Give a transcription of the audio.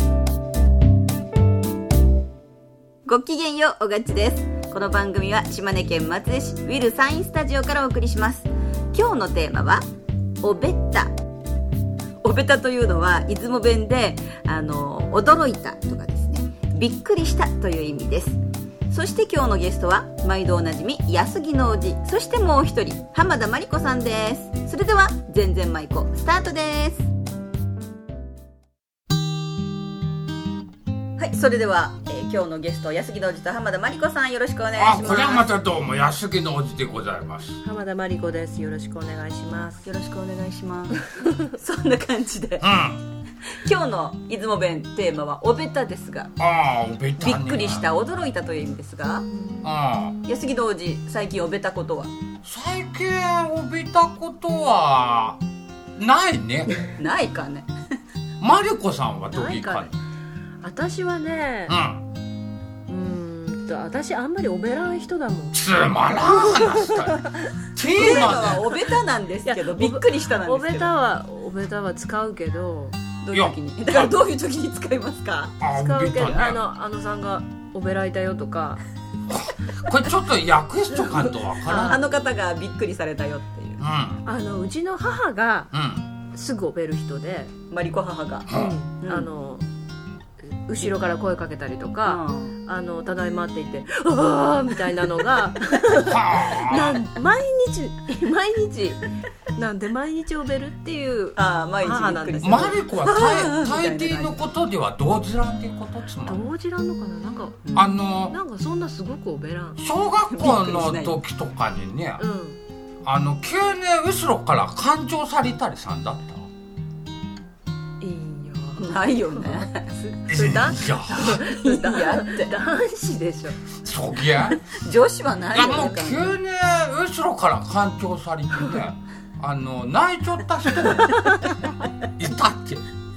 ごきげんようおがちですこの番組は島根県松江市ウィルサインスタジオからお送りします今日のテーマはおべったおべたというのは出雲弁であの驚いたとかですねびっくりしたという意味ですそして今日のゲストは毎度おなじみ安木のおじそしてもう一人浜田真理子さんですそれでは「全然舞子」スタートですはいそれでは、えー今日のゲスト安木のおじと浜田真理子さんよろしくお願いしあ、ますこれはまたどうも、安木のおじでございます。浜田真理子ですよろしくお願いしますよろしくお願いします そんな感じでうん。あ今日の出雲弁テーマは「おべた」ですがあ、おべたびねっくりし。た驚いたという意味ですがうん。安木同時最近おべたことは最近、おべたことは、ないね。 ないかねマリコさんはどういかね。私はねうん。うーんと私あんまりおべらん人だもんつまらん話だね。テテーーママはおべたなんですけいやどびっくりしたなんおですけべどたはおべたは使うけどどういう時にだからどういう時に使いますかで、あ、使おうべけど、あたね。のあのさんがおべらいたよとかこれちょっと訳しとかんとわからあん。の方がびっくりされたよっていううん。あのうちの母がうん。すぐおべる人で、マリコ母がうんあの後ろから声かけたりとかうん「あのただいま」って言って「ああ」みたいなの がなはん毎日毎日なんで毎日おべるっていうああ毎日びっくりすあ。るマリコはうん大大抵のことでは同時なんてことつまり。同時なのかななんかあの、なんかそんなすごくおべらん小学校の時とかにね、うんあの急に後ろから勘定されたりさんだったいいよないよねそれだいやそれいやだって男子でしょそげ え女子はないあよもねう急に後ろから勘定されてねあの泣いちゃった人いたって